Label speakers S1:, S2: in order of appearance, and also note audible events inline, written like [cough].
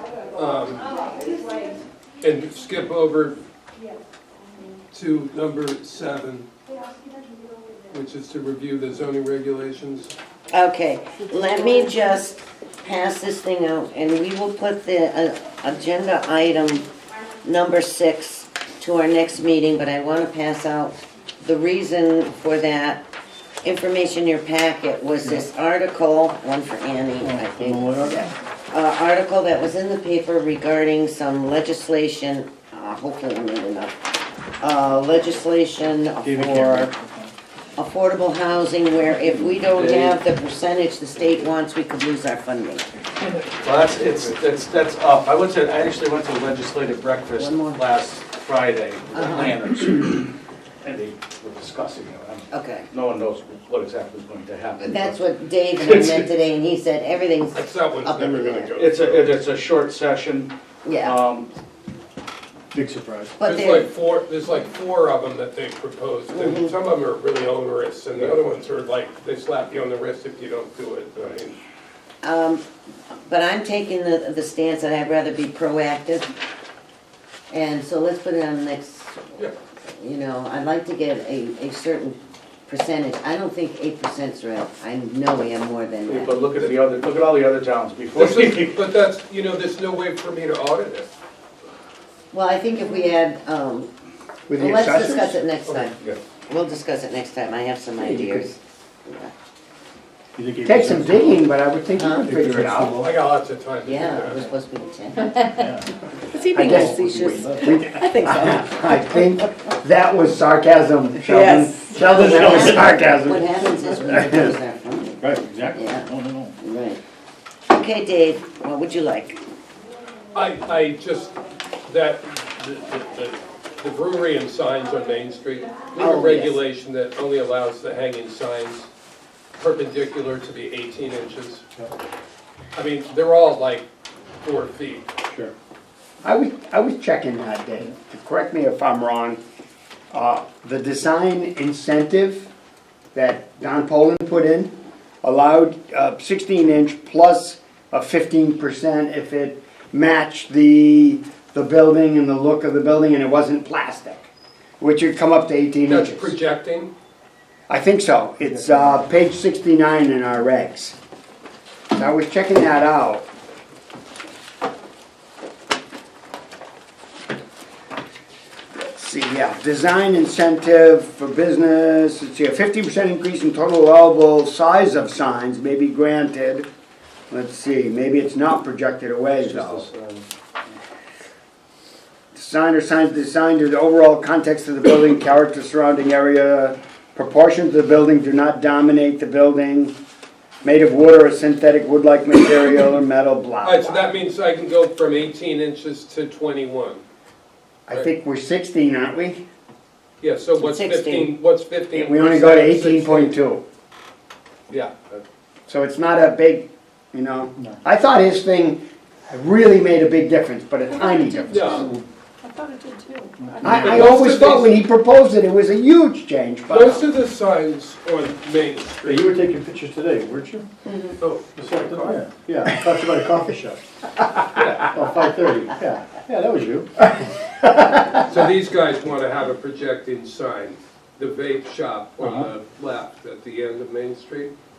S1: um, and skip over to number seven, which is to review the zoning regulations.
S2: Okay, let me just pass this thing out, and we will put the uh, agenda item number six to our next meeting, but I want to pass out the reason for that information in your packet was this article, one for Annie, I think. Uh, Article that was in the paper regarding some legislation, uh, hopefully I'm reading enough, uh, legislation for affordable housing where if we don't have the percentage the state wants, we could lose our funding.
S3: Well, that's, it's, that's, that's up. I went to, I actually went to a legislative breakfast
S2: One more.
S3: last Friday with
S2: Uh-huh.
S3: planners. And they were discussing it. I'm-
S2: Okay.
S3: No one knows what exactly is going to happen.
S2: That's what
S1: [laughs]
S2: Dave and I meant today, and he said everything's,
S1: That's that one's
S2: Up in
S1: never
S2: the
S1: gonna
S2: air.
S1: go.
S3: It's a, it- it's a short session.
S2: yeah,
S3: Um,
S4: Big surprise.
S2: but
S1: There's Uh, like
S2: there,
S1: four, there's like four of them that they proposed, and some of them are really onerous, and the other ones are like, they slap you on the wrist if you don't do it, I mean.
S2: um, but I'm taking the, the stance that I'd rather be proactive. And so let's put it on the next,
S1: Yeah.
S2: you know, I'd like to get a, a certain percentage. I don't think eight percent's right. I know we have more than that.
S3: But look at the other, look at all the other towns before. [laughs]
S1: This [laughs] is, but that's, you know, there's no way for me to audit it.
S2: Well, I think if we had, um,
S4: With the
S2: well, let's
S4: accessories?
S2: discuss it next time.
S3: Yeah.
S2: We'll discuss it next time, I have some ideas.
S4: You think eight
S5: Take some
S4: percent's
S5: digging, but I would think you could
S4: If you're
S5: figure it
S4: at
S5: out.
S4: school.
S1: I got lots of time to do
S2: Yeah, it
S1: that.
S2: was supposed to be ten.
S6: Is he
S5: I
S6: being
S5: guess,
S6: facetious?
S5: I
S6: I think so.
S5: think that
S6: [laughs]
S5: was sarcasm, Sheldon.
S6: Yes.
S5: Sheldon,
S6: [laughs]
S5: that was
S2: What
S5: sarcasm.
S2: happens is we lose our funding,
S4: Right, exactly.
S2: Yeah.
S4: No, no, no.
S2: right. Okay, Dave, what would you like?
S1: I, I just, that, the- the, the the brewery and signs on Main Street, we have
S2: Oh,
S1: a
S2: yes.
S1: regulation that only allows the hanging signs perpendicular to be eighteen inches. I mean, they're all like four feet.
S4: Sure.
S5: I was, I was checking that day, correct me if I'm wrong. Uh, the design incentive that Don Poland put in allowed uh, sixteen inch plus a fifteen percent if it matched the, the building and the look of the building and it wasn't plastic, which would come up to eighteen
S1: That's
S5: inches.
S1: projecting,
S5: I think so. It's uh, page 69 in our regs. And I was checking that out. Let's see, yeah, design incentive for business, let's see, a 50% increase in total allowable size of signs may be granted. Let's see, maybe it's not projected away
S3: It's
S5: though.
S3: just this, um,
S5: Design or signs designed to the overall context of the building, character surrounding area, proportions of the building do not dominate the building, made of wood or a synthetic wood-like material or metal,
S1: All
S5: blah,
S1: right, so that
S5: blah.
S1: means I can go from eighteen inches to twenty-one.
S5: I think we're sixteen, aren't we?
S1: Yeah, so what's
S2: 16.
S1: fifteen, what's fifteen?
S5: We only go
S1: percent
S5: to
S1: of
S5: eighteen
S1: 16?
S5: point two,
S1: Yeah,
S5: so it's not a big, you know. I thought his thing really made a big difference, but a tiny difference.
S1: no,
S6: I thought it did too.
S5: I, I always thought when he proposed it, it was a huge change,
S1: most
S5: but
S1: of the signs on Main
S4: Hey,
S1: Street,
S4: you were taking pictures today, weren't you?
S1: oh,
S4: Just like the- Yeah, I talked about a coffee shop. Oh, five thirty, yeah. Yeah, that was you.
S1: So these guys want to have a projecting sign, the vape shop on the left at the end of Main Street.